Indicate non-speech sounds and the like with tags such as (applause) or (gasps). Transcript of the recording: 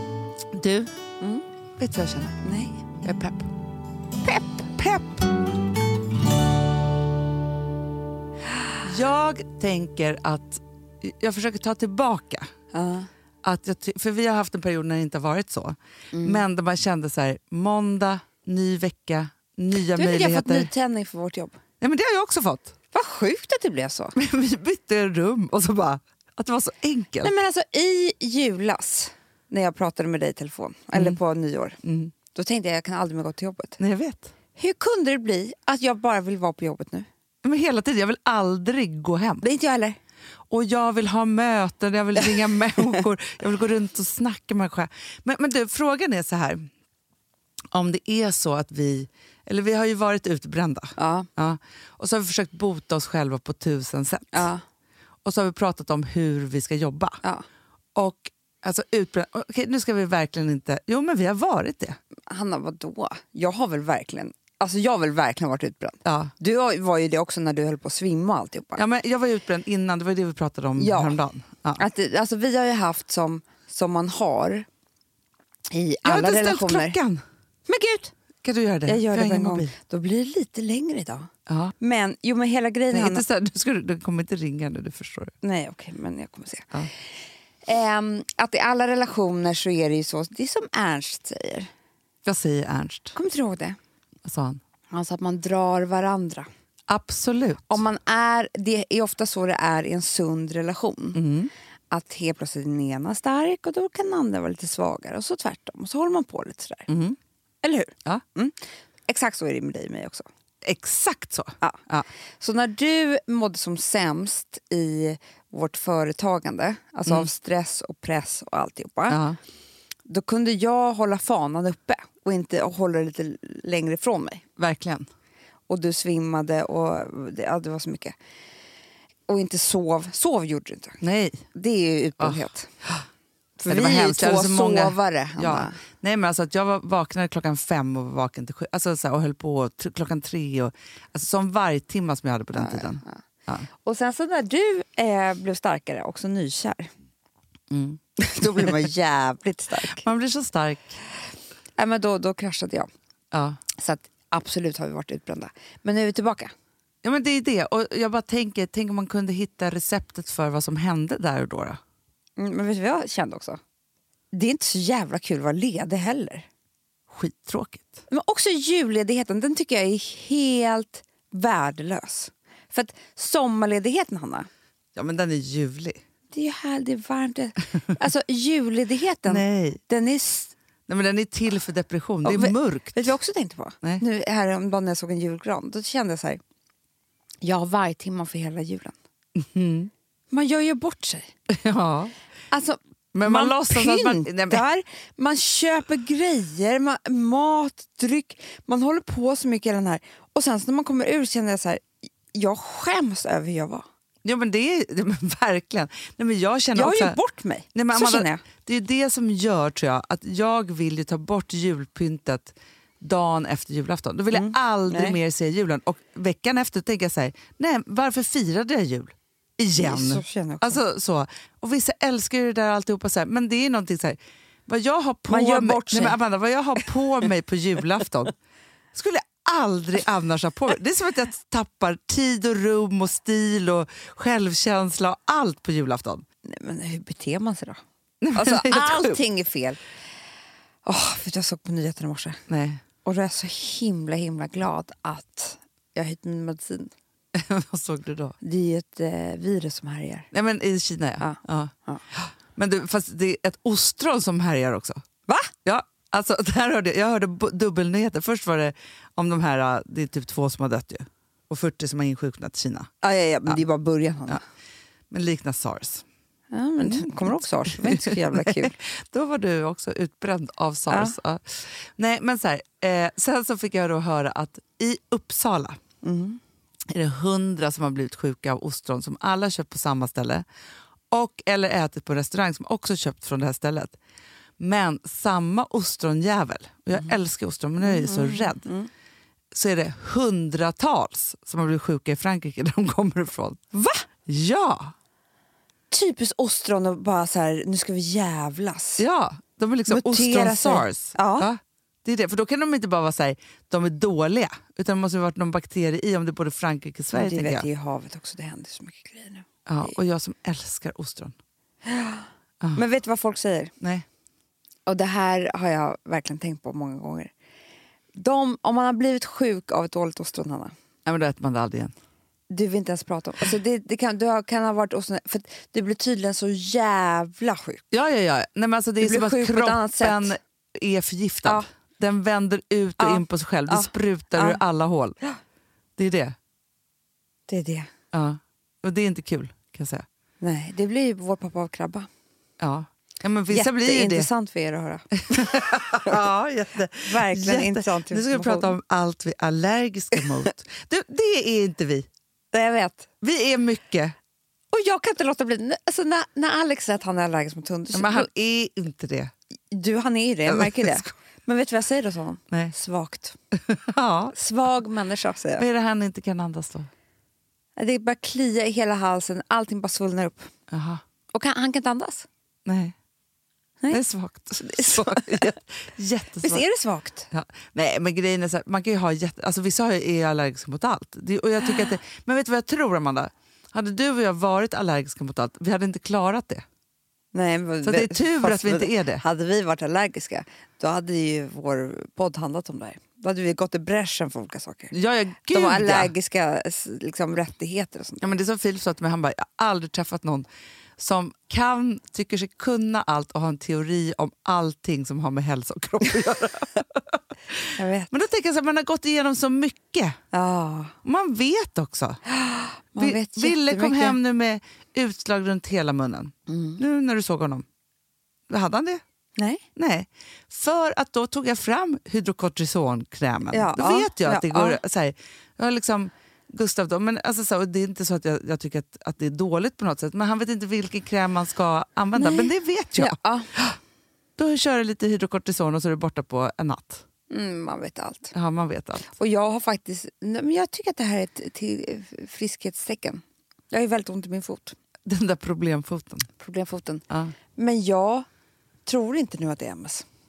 Du, Mm. Vet du vad jag känner? Nej. jag är pepp. Pepp, pepp. Jag tänker att jag försöker ta tillbaka. Ja. Att jag ty- för vi har haft en period när det inte har varit så. Mm. Men där man kände så här, måndag, ny vecka, nya Du vet att jag har fått möjligheter. nytändning för vårt jobb. Nej, men det har jag också fått. (laughs) Vad sjukt att det blev så. vi bytte rum och så bara, att det var så enkelt. Nej, men alltså, I julas, när jag pratade med dig i telefon, eller på nyår, Mm. då tänkte jag jag kan aldrig mer gå till jobbet. Nej, jag vet. Hur kunde det bli att jag bara vill vara på jobbet nu? Men hela tiden, jag vill aldrig gå hem. Det är inte jag heller. Och jag vill ha möten, jag vill ringa (laughs) människor, jag vill gå runt och snacka med människor. Men, men du, frågan är så här, om det är så att vi, eller vi har ju varit utbrända. Ja. Ja. Och så har vi försökt bota oss själva på tusen sätt. Ja. Och så har vi pratat om hur vi ska jobba. Ja. Och alltså utbrända, okej nu ska vi verkligen inte, jo men vi har varit det. Hanna, vadå? Jag har väl verkligen, alltså jag har väl verkligen varit utbränd. Ja. Du har- var ju det också när du höll på att svimma och alltihopa. Ja, men jag var ju utbränd innan, det var ju det vi pratade om Ja. häromdagen. Ja. Att, det- alltså, vi har ju haft som, som man har i Jag har alla inte ställt relationer. klockan. Men gud! Kan du göra det? Jag gör För det har på en ingen gång. mobil. Då blir det lite längre idag. Ja. Men, jo, men hela grejen... Nej, Hanna- inte så här, du, ska, du kommer inte ringa nu, du förstår. Nej, okej, men jag kommer se. Ja. Ehm, att i alla relationer så är det ju så, det är som Ernst säger. Jag säger Ernst, Kommer du ihåg det? sa han. Han sa Alltså att man drar varandra. Absolut. Om man är, det är ofta så det är i en sund relation. Att helt plötsligt är den ena stark och då kan den andra vara lite svagare och så tvärtom. Och så håller man på lite sådär. Eller hur? Ja. Mm. Exakt så är det med dig och mig också. Exakt så. Ja. Ja. Så när du mådde som sämst i vårt företagande, alltså av stress och press och alltihopa, Mm. Ja. då kunde jag hålla fanan uppe och inte och hålla det lite längre ifrån mig. Verkligen. Och du svimmade och det, ja, det var så mycket. Och inte sov. Sov gjorde du inte. Nej. Det är ju utbrändhet. (gasps) För Ah. Ja, vi är ju hemskt. Jag hade två så många- sovare, Ja. Hanna. Nej, men alltså att jag var, vaknade klockan fem och var vaken till sju alltså, så här, och höll på t- klockan tre. Och, alltså, som varje timme som jag hade på den tiden. Och sen så när du eh, blev starkare, också nykär. Mm. (laughs) då blev man (laughs) jävligt stark. Man blir så stark. Nej, men då, då kraschade jag. Ja. Så att, absolut har vi varit utbrända. Men nu är vi tillbaka. Ja, men det är det. Och jag bara tänker, tänk om man kunde hitta receptet för vad som hände där och då. då. Mm, men vet du vad jag kände också? Det är inte så jävla kul att vara ledig heller. Skittråkigt. Men också julledigheten, den tycker jag är helt värdelös. För att sommarledigheten, Hanna, Ja, men den är ljuvlig. det är ju härligt, det är (laughs) varmt. det- Alltså julledigheten, Nej. den är... s- Nej, men den är till för depression. Det Ja, är vet- mörkt. Vet du vad jag också tänkte på? Nej. Nu häromdagen när jag såg en julgran, då kände jag så här, jag har vargtimman för hela julen. Mhm. Man gör ju bort sig. (laughs) Ja. Alltså, Men man låtsas att man- pyntar, Nej, men- man... köper grejer, man, mat, dryck. Man håller på så mycket i den här. Och sen så när man kommer ur känner jag så här, jag skäms över hur jag var. Ja, men det är (laughs) det- men verkligen. Nej, men jag känner Jag har också, gjort bort mig. Nej, men så Amanda, känner jag. Det är det som gör, tror jag, att jag vill ju ta bort julpyntet dagen efter julafton. Då vill jag aldrig Mm. Nej. mer se julen. Och veckan efter tänker jag så här, nej, varför firade jag jul? Igen. Så känner jag också. Alltså, så. Och vissa älskar ju det där alltihopa, så här, men det är någonting så här, vad jag har på Man gör mig, bort nej, sig. men Amanda, vad jag har (laughs) på mig på julafton skulle jag aldrig annars ha på mig. Det är som att jag tappar tid och rum och stil och självkänsla och allt på julafton. Nej, men hur beter man sig då? (laughs) Nej, men Alltså, det är helt sjukt. allting är fel. Åh, vet du, jag såg på nyheterna i morse Nej. och då är jag så himla himla glad att jag har hittat min medicin. (laughs) Vad såg du då? Det är ju ett eh, virus som härjar. Nej, men I Kina, ja. ja. Ja. Men du, fast det är ett ostron som härjar också. Va? Ja, alltså, (laughs) där hörde, jag hörde bu- dubbelnyheter. Först var det om de här, äh, det är typ två som har dött ju. och 40 som har insjuknat i Kina. Ja, ja, ja, men det är bara början. Hanna. Men liknar sars. Ja, men du kommer också Ars. Det var inte så jävla (laughs) kul. Då var du också utbränd av sars. Ja. Nej, men så här, eh, sen så fick jag då höra att i Uppsala Mm. är det hundra som har blivit sjuka av ostron som alla köpt på samma ställe och eller ätit på en restaurang som också köpt från det här stället. Men samma ostronjävel, och jag Mm. älskar ostron men nu är jag ju så rädd, så är det hundratals som har blivit sjuka i Frankrike där de kommer ifrån. Va? Ja! typiskt ostron och bara så här, nu ska vi jävlas. Ja, de är liksom Mutera sig. ostron-sars. Ja. Det är det, för då kan de inte bara vara så här, de är dåliga. Utan det måste ju ha varit någon bakterie i om det är både Frankrike och Sverige. Men det tänker vet jag. jag i havet också, det händer så mycket grejer nu. Ja, och jag som älskar ostron. Ah. Men vet du vad folk säger? Nej. Och det här har jag verkligen tänkt på många gånger. De, om man har blivit sjuk av ett dåligt ostron, Hanna, Nej, men då äter man det aldrig igen. du vill inte ens prata om. Alltså det, det kan, du har- kan ha varit ostron, för att du blir tydligen så jävla sjuk. Ja, ja, ja. Nej, men alltså, det Du är blir som att sjuk på ett annat kroppen sätt. är förgiftad. Ja. Den vänder ut och Ja. in på sig själv. Det Ja. sprutar Ja. ur alla hål. Det är det. Det är det. Ja. Och det är inte kul, kan jag säga. Nej, det blir ju vår pappa av krabba. Ja. Ja, men vissa blir ju det. Jätteintressant för er att höra. (laughs) Ja, (laughs) jätte, Verkligen typ intressant Nu ska vi information. prata om allt vi är allergiska (laughs) mot. Du, det är inte vi. Nej, jag vet. Vi är mycket. Och jag kan inte låta bli. Alltså, när, när Alex säger att han är allergisk mot hundar, så- Men han är inte det. du han är ju det, jag märker det. Men vet du vad jag säger då till honom? (laughs) Nej. Svagt. Ja. Svag människa säger jag. Vad är det han inte kan andas då? Det bara klia i hela halsen, allting bara svullnar upp. Jaha. Och han, han kan inte andas. Nej. Nej. Det är svagt. (laughs) är svagt. Jä- Visst Jättesvagt. är det svagt? Ja. Nej, men grejen är så här, man kan ju ha jätte... Alltså, vissa har ju- är allergiska mot allt. Det, och jag tycker att det, men vet du vad jag tror, Amanda? Hade du och jag varit allergiska mot allt, vi hade inte klarat det. Nej, men, Så det är tur fast att vi inte är det. Hade vi varit allergiska, då hade ju vår podd handlat om det här. Då hade vi gått i bräschen för olika saker. Ja, ja, gud, De ja. allergiska s- liksom, rättigheter och sånt. Ja, men det är som Filip sa till mig, han bara, jag har aldrig träffat någon som kan, tycker sig kunna allt och har en teori om allting som har med hälsa och kropp (laughs) att göra. Jag vet. Men då tänker jag så här, man har gått igenom så mycket. Ja, Man vet också. man Vi- vet Ville kom jättemycket. Mm. hem nu med utslag runt hela munnen. Nu när du såg honom. Hade han det? Nej. Nej. För att då tog jag fram hydrokortisonkrämen. Ja, då ja, vet jag ja, att det går... Så här, jag har liksom, Gustav då, men alltså så, här, och det är inte så att jag, jag tycker att, att det är dåligt på något sätt, men han vet inte vilken kräm man ska använda. Men det vet jag. Ja. Då kör jag lite hydrokortison och så är det borta på en natt. Mm, man vet allt. Ja, man vet allt. Och jag har faktiskt... Nej, men jag tycker att det här är ett till friskhetstecken. Jag har ju väldigt ont i min fot. Den där problemfoten. Problemfoten. Ja. Men jag tror inte nu att det är MS.